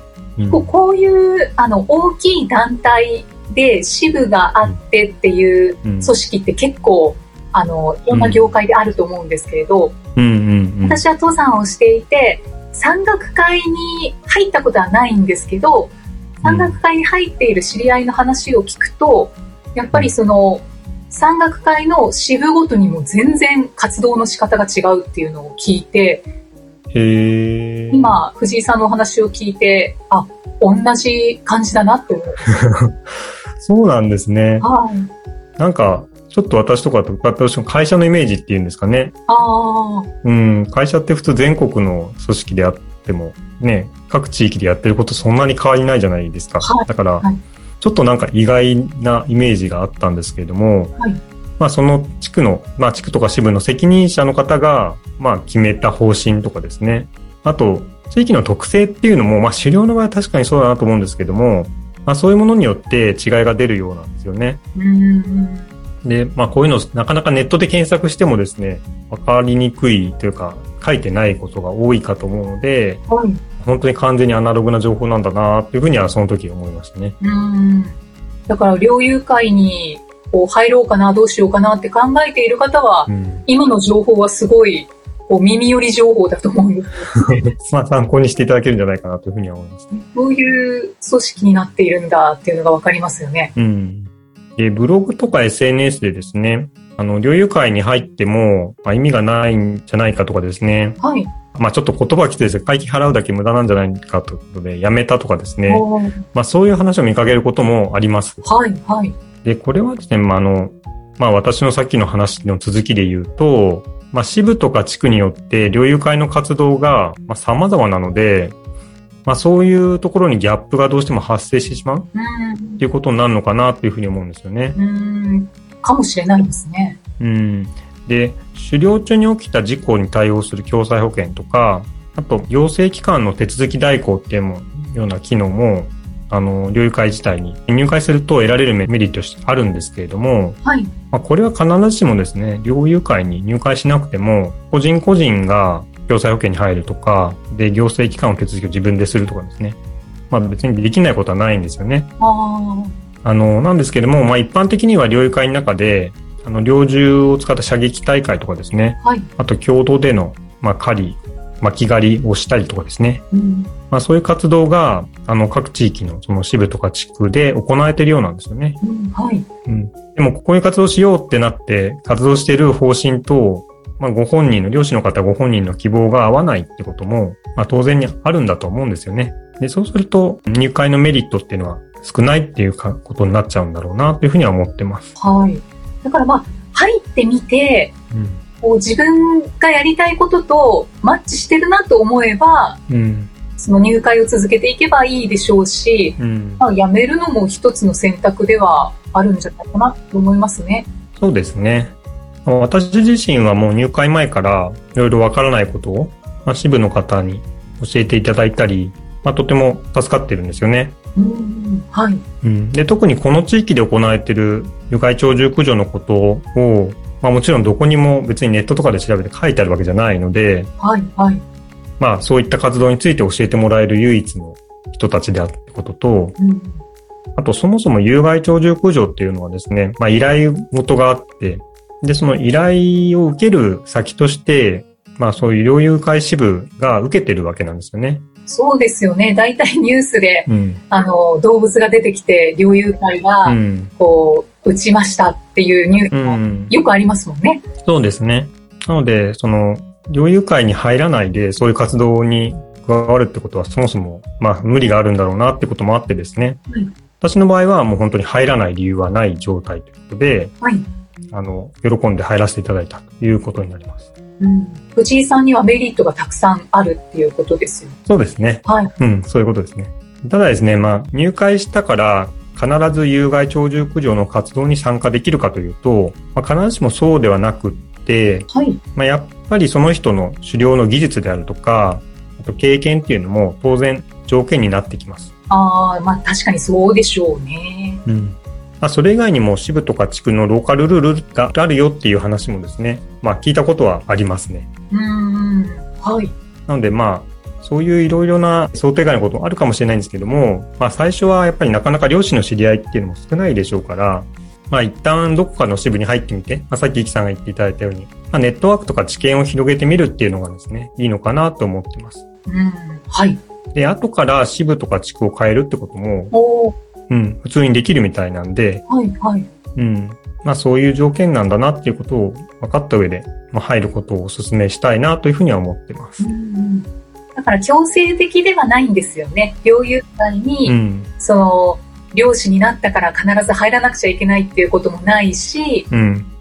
うんこうこういうあの大きい団体で支部があってっていうう組ん織って結構あのいろんな業界であると思うんですけれど、うんうんうん。私は登山をしていて山岳会に入ったことはないんですけど山岳会に入っている知り合いの話を聞くとやっぱりその山岳会の支部ごとにも全然活動の仕方が違うっていうのを聞いて、へえ。今藤井さんのお話を聞いてあ同じ感じだなって思う。そうなんですね。はいなんか、ちょっと私とかと伺ったとしても会社のイメージっていうんですかね。ああ、うん、会社って普通全国の組織であっても、ね、各地域でやってることそんなに変わりないじゃないですか。はいだから、はいちょっとなんか意外なイメージがあったんですけれども、はいまあその地区の、まあ地区とか支部の責任者の方が、まあ決めた方針とかですね。あと、地域の特性っていうのも、まあ狩猟の場合は確かにそうだなと思うんですけども、まあそういうものによって違いが出るようなんですよね。うーん。で、まあこういうのなかなかネットで検索してもですね、わかりにくいというか、書いてないことが多いかと思うので、はい。う本当に完全にアナログな情報なんだなっていうふうにはその時思いましたね。ーん。だから、猟友会にこう入ろうかな、どうしようかなって考えている方は、うん。今の情報はすごい、こう耳寄り情報だと思 うんです。 まあ参考にしていただけるんじゃないかなというふうには思いますね。どういう組織になっているんだっていうのがわかりますよね。うん。で、ブログとか SNS でですね、あの、領有会に入っても、まあ、意味がないんじゃないかとかですね、はい。まあちょっと言葉きついですね、会費払うだけ無駄なんじゃないかということで、やめたとかですね、おーまあそういう話を見かけることもあります。はい、はい。で、これはですね、まあ、あの、まあ、私のさっきの話の続きで言うと、まあ、支部とか地区によって、領有会の活動が、まあ、様々なので、まあ、そういうところにギャップがどうしても発生してしまううっていうことになるのかなというふうに思うんですよね。ーん。うーん。かもしれないですね。うん。で、狩猟中に起きた事故に対応する共済保険とか、あと、行政機関の手続き代行っていうもような機能も、あの、領有会自体に入会すると得られるメリットあるんですけれども、はい。まあ、これは必ずしもですね、領有会に入会しなくても、個人個人が共済保険に入るとか、で、行政機関の手続きを自分でするとかですね。まあ別にできないことはないんですよね。ああ。あの、なんですけども、まあ一般的には領有会の中で、あの、猟銃を使った射撃大会とかですね、はい。あと共同での、まあ狩り、巻き狩りをしたりとかですね、うん。まあそういう活動が、あの、各地域のその支部とか地区で行われているようなんですよね。うん。はい。うん、でも、こういう活動しようってなって、活動してる方針と、まあ、ご本人の、漁師の方ご本人の希望が合わないってことも、まあ、当然にあるんだと思うんですよね。で、そうすると、入会のメリットっていうのは少ないっていうかことになっちゃうんだろうな、というふうには思ってます。はい。だからまあ、入ってみて、うこう自分がやりたいこととマッチしてるなと思えば、ん。うん。その入会を続けていけばいいでしょうし、うん。まあ、辞めるのも一つの選択ではあるんじゃないかなと思いますね。そうですね。私自身はもう入会前からいろいろわからないことを、まあ、支部の方に教えていただいたり、まあ、とても助かってるんですよね。うん、はい。うん、で特にこの地域で行われている有害鳥獣駆除のことを、まあまあ、もちろんどこにも別にネットとかで調べて書いてあるわけじゃないので、はい、はい。まあ、そういった活動について教えてもらえる唯一の人たちであるってことと、うん。あとそもそも有害鳥獣駆除っていうのはですね、まあ、依頼事があって、で、その依頼を受ける先として、まあそういう猟友会支部が受けてるわけなんですよね。そうですよね。大体ニュースで、うん。あの、動物が出てきて、猟友会うが、ん。こう、撃ちましたっていうニュうースも、ん。よくありますもんね。そうですね。なので、その、猟友会に入らないでそういう活動に加わるってことはそもそも、まあ無理があるんだろうなってこともあってですね。うん私の場合はもう本当に入らない理由はない状態ということで、はい。あの、喜んで入らせていただいたということになります。うん。藤井さんにはメリットがたくさんあるっていうことですよ。そうですね。はい。うん、そういうことですね。ただですね、まあ、入会したから、必ず有害鳥獣駆除の活動に参加できるかというと、まあ、必ずしもそうではなくって、はい。まあ、やっぱりその人の狩猟の技術であるとか、あと経験っていうのも当然条件になってきます。ああ、まあ確かにそうでしょうね。うん。まあ、それ以外にも支部とか地区のローカルルールがあるよっていう話もですね、まあ聞いたことはありますね。うーん。はい。なのでまあ、そういういろいろな想定外のことあるかもしれないんですけども、まあ最初はやっぱりなかなか両親の知り合いっていうのも少ないでしょうから、まあ一旦どこかの支部に入ってみて、まあさっきイキさんが言っていただいたように、まあネットワークとか知見を広げてみるっていうのがですね、いいのかなと思ってます。うん。はい。で、後から支部とか地区を変えるってことも、おーうん、普通にできるみたいなんで、はい、はい。うん、まあそういう条件なんだなっていうことを分かった上で、まあ入ることをお勧めしたいなというふうには思ってまうす。んうん。だから強制的ではないんですよね。猟友会に、うん、その、漁師になったから必ず入らなくちゃいけないっていうこともないし、うん、